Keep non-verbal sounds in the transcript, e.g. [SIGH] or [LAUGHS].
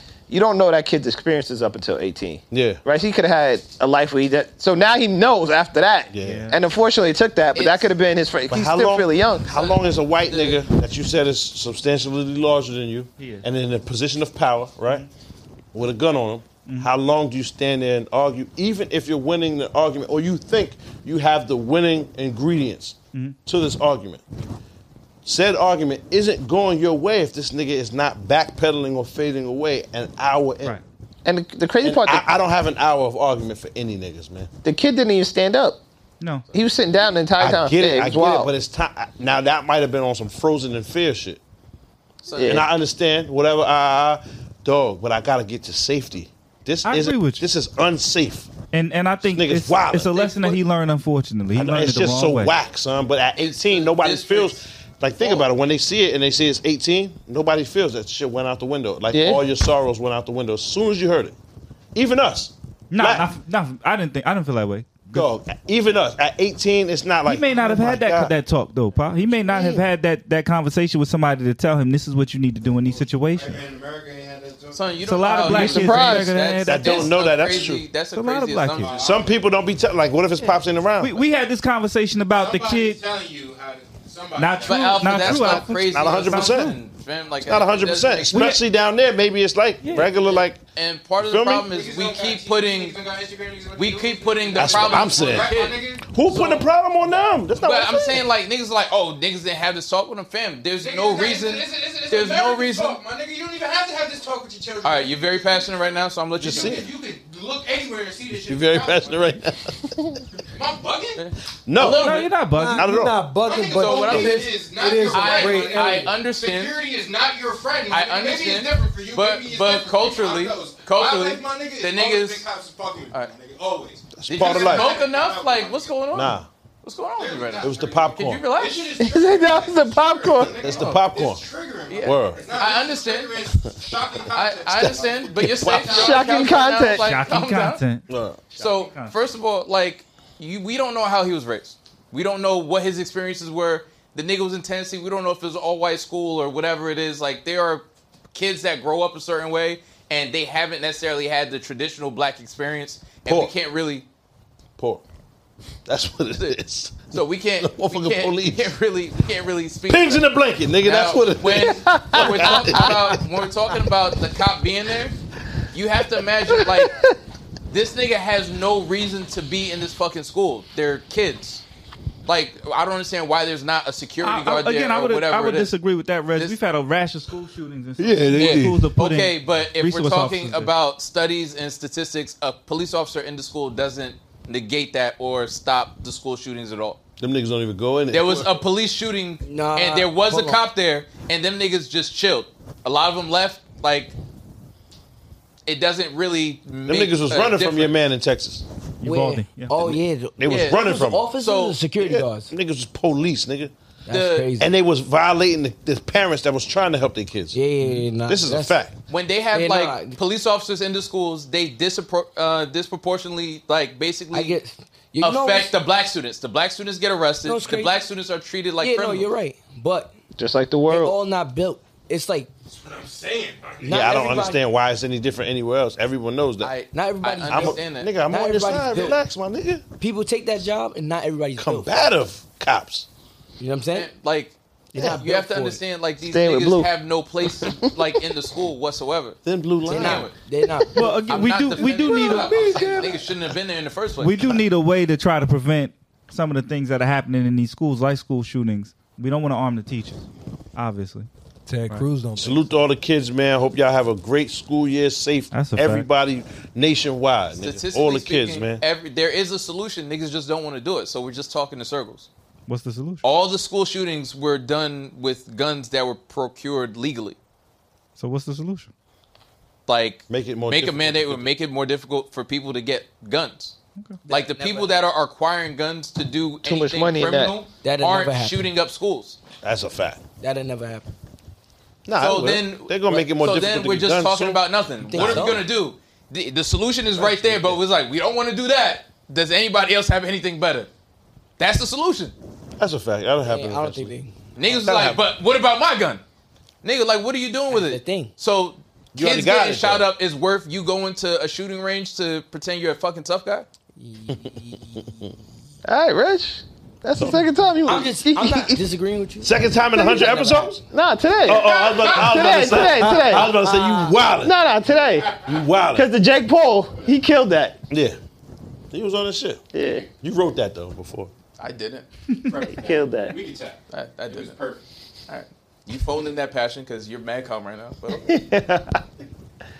You don't know that kid's experiences up until 18. Yeah. Right? He could have had a life where he did. So now he knows after that. Yeah. And unfortunately, it took that, but that It's- could have been his friend. But He's still really young. How long is a white nigga that you said is substantially larger than you He is. and in a position of power, right? With a gun on him. Mm-hmm. How long do you stand there and argue, even if you're winning the argument or you think you have the winning ingredients Mm-hmm. to this argument? Said argument isn't going your way if this nigga is not backpedaling or fading away an hour in. Right. And the, the crazy And part, I, the, I don't have an hour of argument for any niggas, man. the kid didn't even stand up. no. He was sitting down the entire I time. get it, Yeah, I was get it, wild. but it's time. Now that might have been on some frozen and fear shit. So, Yeah. and [LAUGHS] I understand whatever. Uh, dog, but I gotta get to safety. This I is agree with you. this is unsafe. And and I think This nigga's it's, wild. it's a lesson that he learned. Unfortunately, he I know, learned it's it the just wrong so way. whack, son. But at 18, nobody district's feels. Like think about it. When they see it and they see it's 18, nobody feels that shit went out the window. Like Yeah. all your sorrows went out the window as soon as you heard it. Even us. No, Black- not, not, I didn't think. I didn't feel that way. Dog, even us at 18, it's not like He may not have oh had my that God. that talk though, Pop. He may not have had that that conversation with somebody to tell him this is what you need to do in these situations. In America, ain't had that joke. Son, you It's don't a lot know of Oh, how black you- kids in Surprise. America that ain't that don't that's know a that. That's crazy- true. That's a, A lot crazy of black assumption. kids. Some people don't be tell like, what if his pops ain't around? We, we had this conversation about the Somebody's kid. telling you how to. Somebody. Not telling But true. you. Alpha, Not that's true, not Alpha. crazy. Not 100%. assumption, Fam, like, not that 100, percent doesn't make sense. especially down there. Maybe it's like regular, like And part of Feel the me? problem is Niggas we don't got keep TV, putting niggas don't got Instagram, niggas don't we do keep it. putting the That's what problem. I'm saying. [LAUGHS] Right, my nigga? who put the problem on them? That's not But what I'm saying like niggas like oh niggas didn't have this talk with them fam. There's Niggas no got- reason. it's- it's- it's There's no American reason. Talk, my nigga, you don't even have to have this talk with your children. All right, you're very passionate right now, so I'm gonna let you see see. it. You could look anywhere and see this shit. You're very passionate right now. Am I bugging? No, No, you're not bugging. Not at all. You're not bugging, So but what I'm it saying is- is not it is your a I, great right. I area. understand. Security is not your friend. my I nigga. Maybe understand, it's different for you. but- Maybe it's but different for you. culturally- I knows. culturally, my life, my nigga, the is niggas- always big cops is fucking with me, All right. my nigga. Always. Did part you of life. smoke enough? Like what's [LAUGHS] going on? Nah, What's going on with you right it now? was the Can you popcorn. relax? This shit is that was the popcorn. [LAUGHS] It's the popcorn. It's triggering. my Yeah. nigga. Word. It's not- I it's understand. triggering, Shocking I, context. I understand, but you're saying Shocking content. Shocking content. So content. first of all, like you, we don't know how he was raised. We don't know what his experiences were. The nigga was in Tennessee. We don't know if it was all white school or whatever it is. Like there are kids that grow up a certain way and they haven't necessarily had the traditional black experience, and Poor. we can't really. Pork. That's what it is. So we can't. The [LAUGHS] motherfucking we, can't we police. can't really. We can't really speak. Pigs in a blanket, nigga. That's Now, what it is. when, [LAUGHS] when we're talking about when we're talking about the cop being there, you have to imagine like this nigga has no reason to be in this fucking school. They're kids. Like I don't understand why there's not a security I- I- guard again, there I or would whatever I would it is. disagree with that, Reg. This- We've had a rash of school shootings and stuff. Yeah, they Yeah. did. schools to put in Okay, but if we're resource talking officers there. about studies and statistics, a police officer in the school doesn't negate that or stop the school shootings at all. Them niggas don't even go in There it. was a police shooting, Nah, and there was a hold on. cop there, and them niggas just chilled. A lot of them left. Like, it doesn't really. Them niggas was running from your man in Texas. Uvalde, yeah. Oh yeah, the- They was Yeah. running those from him. officers So- and security Yeah, guards. them niggas was police, nigga. That's The- crazy. And they was violating the, the parents that was trying to help their kids. yeah, yeah, yeah, nah, This is a that's- fact. When they have Yeah, like nah. police officers in the schools, they disappro- uh, disproportionately like basically I get. You affect know, the black students. The black students get arrested. No, it's the crazy. black students are treated like yeah, no, criminals. you're right, but Just like the they're world. all not built. It's like That's what I'm saying. my nigga. Yeah, Not I don't everybody- understand why it's any different anywhere else. Everyone knows that. I, Not everybody- I I'm I'm a- understand that. nigga, I'm Not on your everybody's side. built. Relax, my nigga. people take that job and not everybody's built. Combative cops. You know what I'm saying? like You're not you have built to for it. understand like these Stay with niggas Blue. have no place like in the school [LAUGHS] whatsoever. Then blue They're line. not. They're not. Well, again, I'm we not do we defending do need the a job. I'm saying Niggas shouldn't have been there in the first place. we do need a way to try to prevent some of the things that are happening in these schools, like school shootings. We don't want to arm the teachers, obviously. Ted Cruz don't. Salute to all the kids, man. Hope y'all have a great school year, safe. That's a fact. everybody nationwide. Nigga. Statistically All the kids, speaking, man. Every, there is a solution. Niggas just don't want to do it. So we're just talking in circles. What's the solution? All the school shootings were done with guns that were procured legally. So what's the solution? Like Make it more make difficult. a mandate would make it more difficult for people to get guns. Okay. Like the people that are acquiring guns to do Too much anything money in that. criminal That'd never aren't happen. shooting up schools. That's a fact. That'll never happen. Nah, it So will. then they're gonna make it more so difficult. then to we're get just guns talking soon. about nothing. Think What are so? we gonna do? The, the solution is right there, but it was like we don't want to do that. Does anybody else have anything better? That's the solution. That's a fact. That'll happen. Yeah, I don't think eventually. they. Niggas was like, happen. but what about my gun? Nigga, like, what are you doing with That's it? the thing. So You already kids got getting it, shot though. up is worth you going to a shooting range to pretend you're a fucking tough guy. All right, Reg. That's the second time you. I'm just. [LAUGHS] I'm not disagreeing with you. Second time in hundred Never episodes. Nah, today. Oh, oh, I was about, I was about to today, say. today, today. I was about to say you wildin'. Nah, nah, today. You wildin'. Because the Jake Paul, he killed that. Yeah. He was on this shit. Yeah, You wrote that though before. [LAUGHS] I didn't. he killed that. We can tap. I, I It was didn't. perfect. All right. You phoned in that passion because you're mad calm right now. [LAUGHS] But okay.